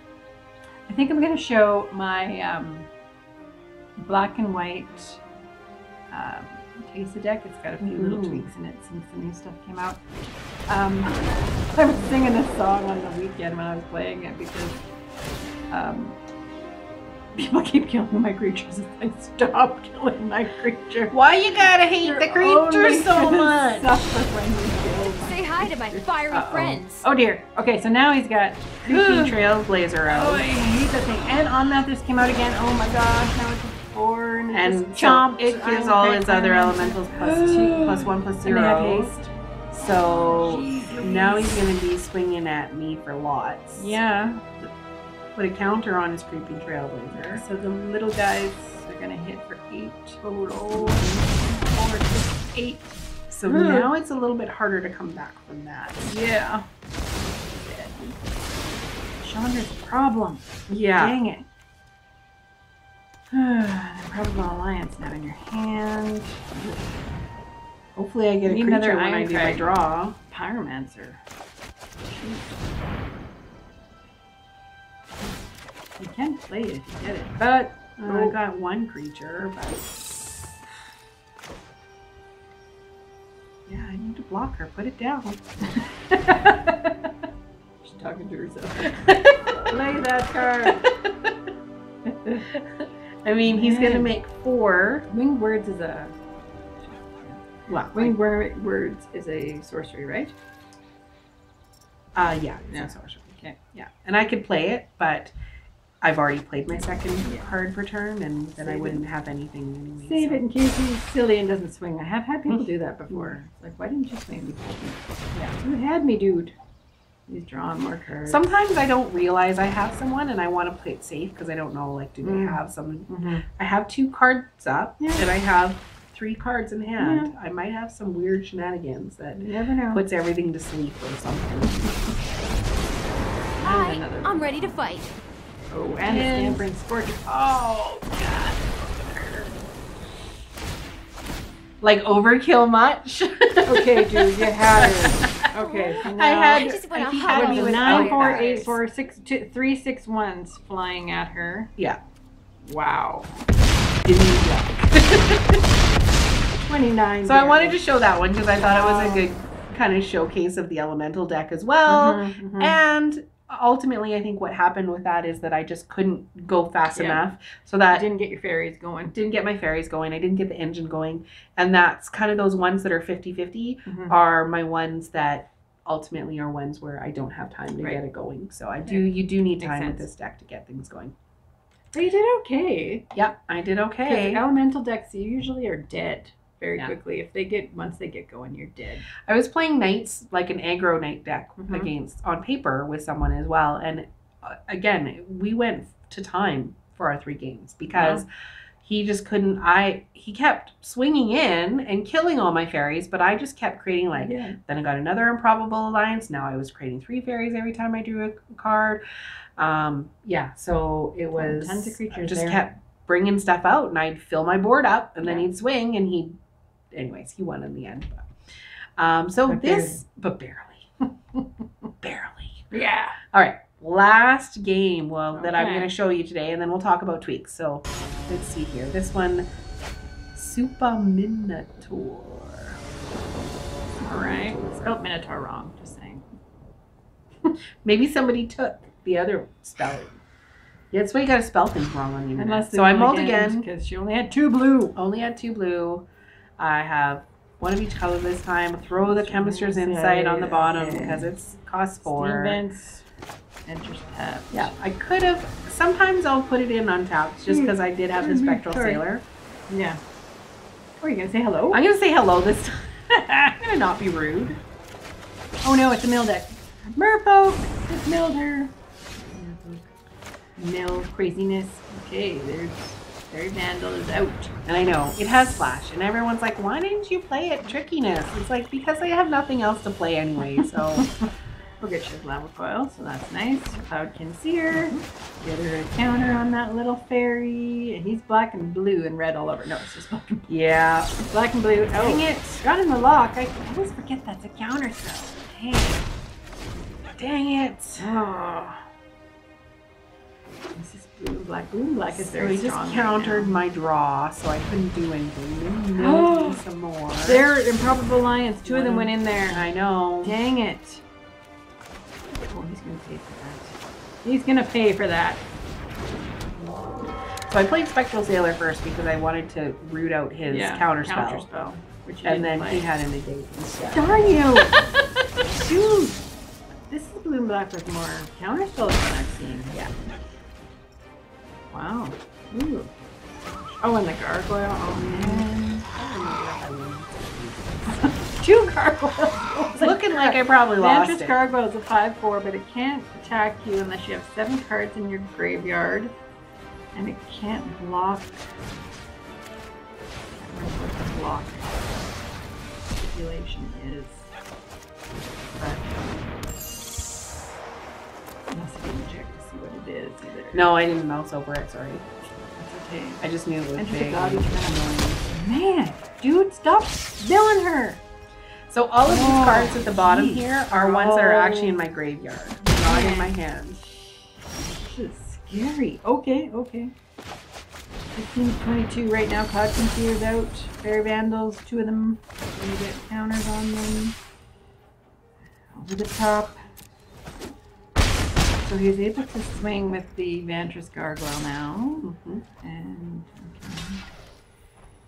think I'm going to show my um, black and white um, Teysa deck. It's got a few little tweaks in it since the new stuff came out. Um, I was singing this song on the weekend when I was playing it because um, people keep killing my creatures. If I stop killing my creature, Why you gotta hate you're the creature only so much? Suffer when you Say hi to my fiery Uh-oh. friends. Oh dear. Okay, so now he's got Creeping Trailblazer Oh, I hate that thing. And on that, this came out again. Oh my gosh, now it's and, it And just so chomped. it gives all his other elementals plus two, plus one, plus And they have zero. haste. So now he's going to be swinging at me for lots. Yeah. Put a counter on his creeping trailblazer. So the little guys are gonna hit for eight total. Four, six, eight. So Hmm. now it's a little bit harder to come back from that. Yeah. Chandra's a problem. Yeah. Dang it. the Probable Alliance now in your hand. Hopefully I get a creature another when I do my draw. Pyromancer. Shoot. You can play it if you get it, but Oh. I got one creature, but yeah, I need to block her. Put it down. she's talking to herself. Play that card. I mean, he's gonna make four. Winged Words is a Well, Winged Wor- Words is a sorcery, right? uh, yeah, it's Yeah. a sorcery. Okay. Yeah, and I could play it, but I've already played my second Yeah. card per turn, and then I Save it. wouldn't have anything anyway. Save so- it in case he's silly and doesn't swing. I have had people do that before. Like, why didn't you swing before? Yeah. You had me, dude. He's drawing more cards. Sometimes I don't realize I have someone, and I want to play it safe because I don't know, like, do they Mm. have someone? Mhm. I have two cards up, Yeah. and I have three cards in hand. I might have some weird shenanigans that You never know. puts everything to sleep or something. Hi, I'm ready to fight. Oh, and it's And- Scampering Scorch. Oh god. Like overkill much? Okay, dude, you had it. Okay, so now I had. I just wanna he hug had What me is it? with nine, nine four, guys. eight, four, six, two, three, six ones flying at her. Yeah. Wow. So Twenty-nine. I wanted to show that one because I thought it was a good kind of showcase of the elemental deck as well. Mhm, mhm. And ultimately, I think what happened with that is that I just couldn't go fast Yeah. enough, so that didn't get your fairies going. didn't get my fairies going. I didn't get the engine going, and that's kind of those ones that are 50-50 Mhm. are my ones that ultimately are ones where I don't have time to Right. get it going. So I do. You do need time with this deck to get things going. But you did okay. Yep, I did okay. elemental decks usually are dead very Yeah. quickly. If they get once they get going, you're dead. I was playing knights like an aggro knight deck Mhm. against on paper with someone as well, and uh, again we went to time for our three games because he just couldn't. I he kept swinging in and killing all my fairies, but I just kept creating like. yeah. Then I got another improbable alliance. Now I was creating three fairies every time I drew a card. Um, yeah, so it was Tons of I just there. kept bringing stuff out, and I'd fill my board up, and then he'd swing, and he, anyways, he won in the end. But, um, so But this, but barely, barely. Yeah. All right, last game. Well, that I'm going to show you today, and then we'll talk about tweaks. So let's see here. This one, Super Minotaur. All right. Spelled Minotaur wrong. Just saying. Maybe somebody took the other spelling. Yeah, that's why you got to spell things wrong on internet. Unless so I mulled again. because she only had two blue. Only had two blue. I have one of each color this time. Throw the Chemist's Insight on the bottom Yeah. because it's cost four. vents. Enters tab. Yeah, I could have. Sometimes I'll put it in untapped just because I did have the Mhm, Spectral sorry. Sailor. Yeah. Oh, you gonna say hello? I'm gonna say hello this time. I'm gonna not be rude. oh no, it's a mill deck. Merfolk. It's milled her. Mill craziness. Okay, there's Faerie Vandal is out. And I know it has flash, and everyone's like, "Why didn't you play it trickiness?" It's like because I have nothing else to play anyway. So We'll get you lava coil, so that's nice. Cloudkin Seer. Get mm-hmm. her a counter on that little fairy. And he's black and blue and red all over. No, it's just black and, yeah, black and blue. Oh. dang Oh, it, got in the lock. I always forget that's a counter spell. Dang. dang it. Oh. This is and black. blue-black is So very he just strong. right countered now. my draw, so I couldn't do anything. Then Oh. some more. They're improbable alliance. Two of them went in there. I know. Dang it. Oh, he's gonna pay for that. He's gonna pay for that. So I played Spectral Sailor first because I wanted to root out his counter spell, spell, which and then play. he had a negate instead. Darn you! Dude, this is blue-black with more counter spells than I've seen. Yeah. Wow. Ooh. Oh, and the gargoyle. Oh man. two gargoyles. Looking like I probably lost Vantress it. Gargoyle is a 5-4, but it can't attack you unless you have seven cards in your graveyard. And it can't block. I can't remember what the block stipulation is. No, I didn't mouse over it. Sorry. That's okay. I just knew it was the big. Man, dude, stop billing her. So all of these Oh, cards at the bottom geez. here are ones that are actually in my graveyard, not in my hand. This is scary. Okay, okay. 15 to 22 right now. Cloud Concealer's out. Faerie Vandals, two of them. You get counters on them. Over the top. So he's able to swing with the Vantress Gargoyle now. Mhm. And, okay.